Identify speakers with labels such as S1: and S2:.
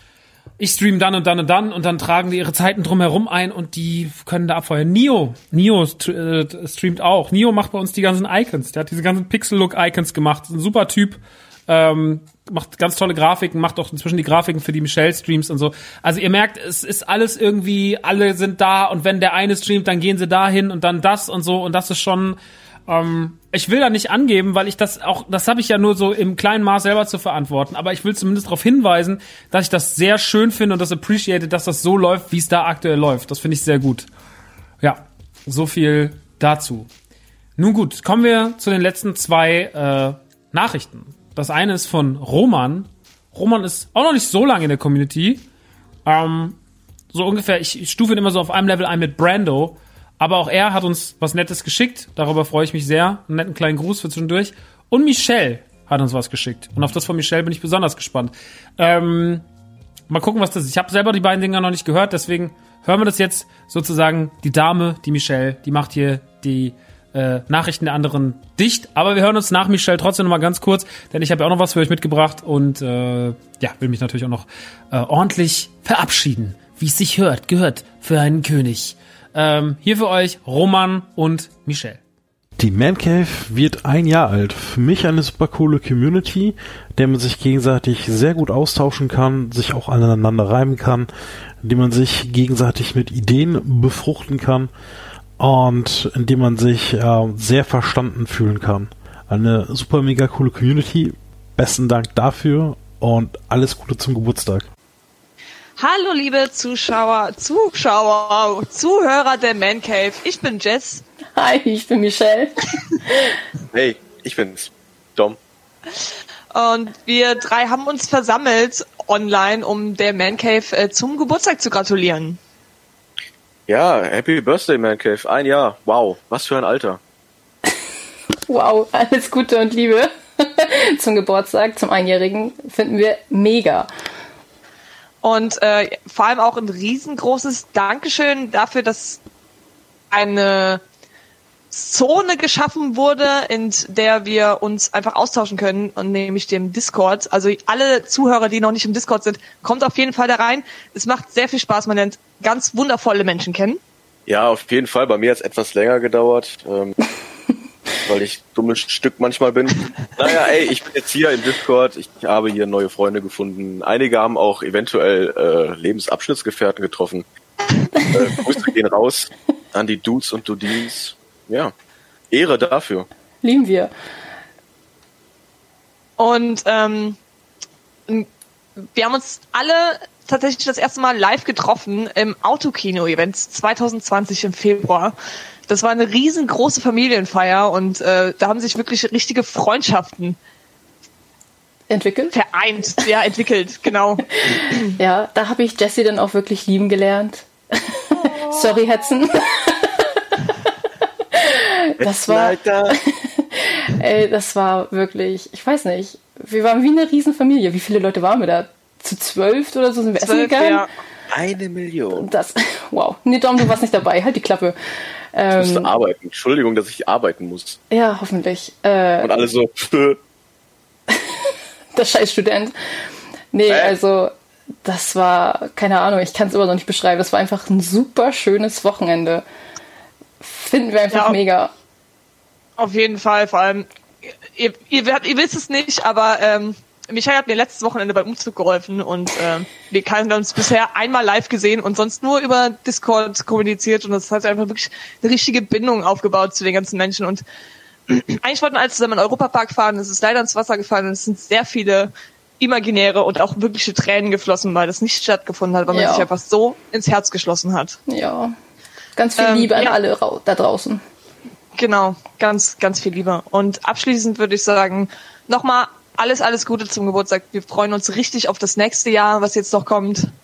S1: ich stream dann und dann und dann und dann tragen die ihre Zeiten drumherum ein und die können da abfeuern. Nio, Nio äh, streamt auch. Nio macht bei uns die ganzen Icons. Der hat diese ganzen Pixel-Look-Icons gemacht. Ein super Typ. Ähm, macht ganz tolle Grafiken, macht auch inzwischen die Grafiken für die Michelle-Streams und so. Also ihr merkt, es ist alles irgendwie, alle sind da und wenn der eine streamt, dann gehen sie dahin und dann das und so und das ist schon, ähm, ich will da nicht angeben, weil ich das auch, das habe ich ja nur so im kleinen Maß selber zu verantworten, aber ich will zumindest darauf hinweisen, dass ich das sehr schön finde und das appreciate, dass das so läuft, wie es da aktuell läuft. Das finde ich sehr gut. Ja, so viel dazu. Nun gut, kommen wir zu den letzten zwei äh, Nachrichten. Das eine ist von Roman. Roman ist auch noch nicht so lange in der Community. Ähm, so ungefähr, ich, ich stufe ihn immer so auf einem Level ein mit Brando. Aber auch er hat uns was Nettes geschickt. Darüber freue ich mich sehr. Einen netten kleinen Gruß für zwischendurch. Und Michelle hat uns was geschickt. Und auf das von Michelle bin ich besonders gespannt. Ähm, mal gucken, was das ist. Ich habe selber die beiden Dinger noch nicht gehört, deswegen hören wir das jetzt sozusagen. Die Dame, die Michelle, die macht hier die äh, Nachrichten der anderen dicht. Aber wir hören uns nach Michelle trotzdem noch mal ganz kurz, denn ich habe ja auch noch was für euch mitgebracht und äh, ja, will mich natürlich auch noch äh, ordentlich verabschieden, wie es sich hört, gehört für einen König. Ähm, hier für euch Roman und Michelle.
S2: Die Man Cave wird ein Jahr alt. Für mich eine super coole Community, der man sich gegenseitig sehr gut austauschen kann, sich auch aneinander reiben kann, indem man sich gegenseitig mit Ideen befruchten kann und indem man sich äh, sehr verstanden fühlen kann. Eine super mega coole Community. Besten Dank dafür und alles Gute zum Geburtstag.
S3: Hallo liebe Zuschauer, Zuschauer, Zuhörer der Man Cave. Ich bin Jess.
S4: Hi, ich bin Michelle.
S5: hey, ich bin's. Dom.
S3: Und wir drei haben uns versammelt online, um der Man Cave äh, zum Geburtstag zu gratulieren.
S5: Ja, Happy Birthday, Man Cave. Ein Jahr. Wow, was für ein Alter.
S4: wow, alles Gute und Liebe zum Geburtstag, zum Einjährigen. Finden wir mega.
S3: Und äh, vor allem auch ein riesengroßes Dankeschön dafür, dass eine Zone geschaffen wurde, in der wir uns einfach austauschen können, und nämlich dem Discord. Also alle Zuhörer, die noch nicht im Discord sind, kommt auf jeden Fall da rein. Es macht sehr viel Spaß. Man lernt ganz wundervolle Menschen kennen.
S5: Ja, auf jeden Fall. Bei mir hat es etwas länger gedauert, ähm, weil ich dummes Stück manchmal bin. Naja, ey, ich bin jetzt hier im Discord. Ich habe hier neue Freunde gefunden. Einige haben auch eventuell äh, Lebensabschnittsgefährten getroffen. Äh, Grüße gehen raus an die Dudes und Dudins. Ja, Ehre dafür.
S4: Lieben wir.
S3: Und ähm, wir haben uns alle tatsächlich das erste Mal live getroffen im Autokino-Event 2020 im Februar. Das war eine riesengroße Familienfeier und äh, da haben sich wirklich richtige Freundschaften
S4: entwickelt.
S3: Vereint, ja, entwickelt, genau.
S4: ja, da habe ich Jessie dann auch wirklich lieben gelernt. Sorry, Hetzen. das war, ey, das war wirklich, ich weiß nicht, wir waren wie eine Riesenfamilie. Wie viele Leute waren wir da? Zu zwölf oder so sind wir
S5: Zwölf,
S4: essen gegangen?
S5: ja. Eine Million.
S4: Das, wow. Nee, Dom, du warst nicht dabei. Halt die Klappe.
S5: Ich musste
S4: Ähm,
S5: arbeiten. Entschuldigung, dass ich arbeiten muss.
S4: ja, hoffentlich. Äh,
S5: Und alle so, pff,
S4: der scheiß Student. Nee, also das war, keine Ahnung, ich kann es immer noch nicht beschreiben. Das war einfach ein super schönes Wochenende. Finden wir einfach
S3: Ja.
S4: mega.
S3: Auf jeden Fall, vor allem, ihr, ihr, werdet- ihr wisst es nicht, aber ähm, Michael hat mir letztes Wochenende beim Umzug geholfen und ähm, wir haben uns bisher einmal live gesehen und sonst nur über Discord kommuniziert und das hat einfach wirklich eine richtige Bindung aufgebaut zu den ganzen Menschen und eigentlich wollten wir alle zusammen in den Europapark fahren, es ist leider ins Wasser gefallen und es sind sehr viele imaginäre und auch wirkliche Tränen geflossen, weil das nicht stattgefunden hat, weil man
S4: Ja.
S3: sich einfach so ins Herz geschlossen hat.
S4: Ja. Ganz viel
S3: Ähm,
S4: Liebe an
S3: ja.
S4: alle da draußen.
S3: Genau, ganz, ganz viel Liebe. Und abschließend würde ich sagen, nochmal alles, alles Gute zum Geburtstag. Wir freuen uns richtig auf das nächste Jahr, was jetzt noch kommt.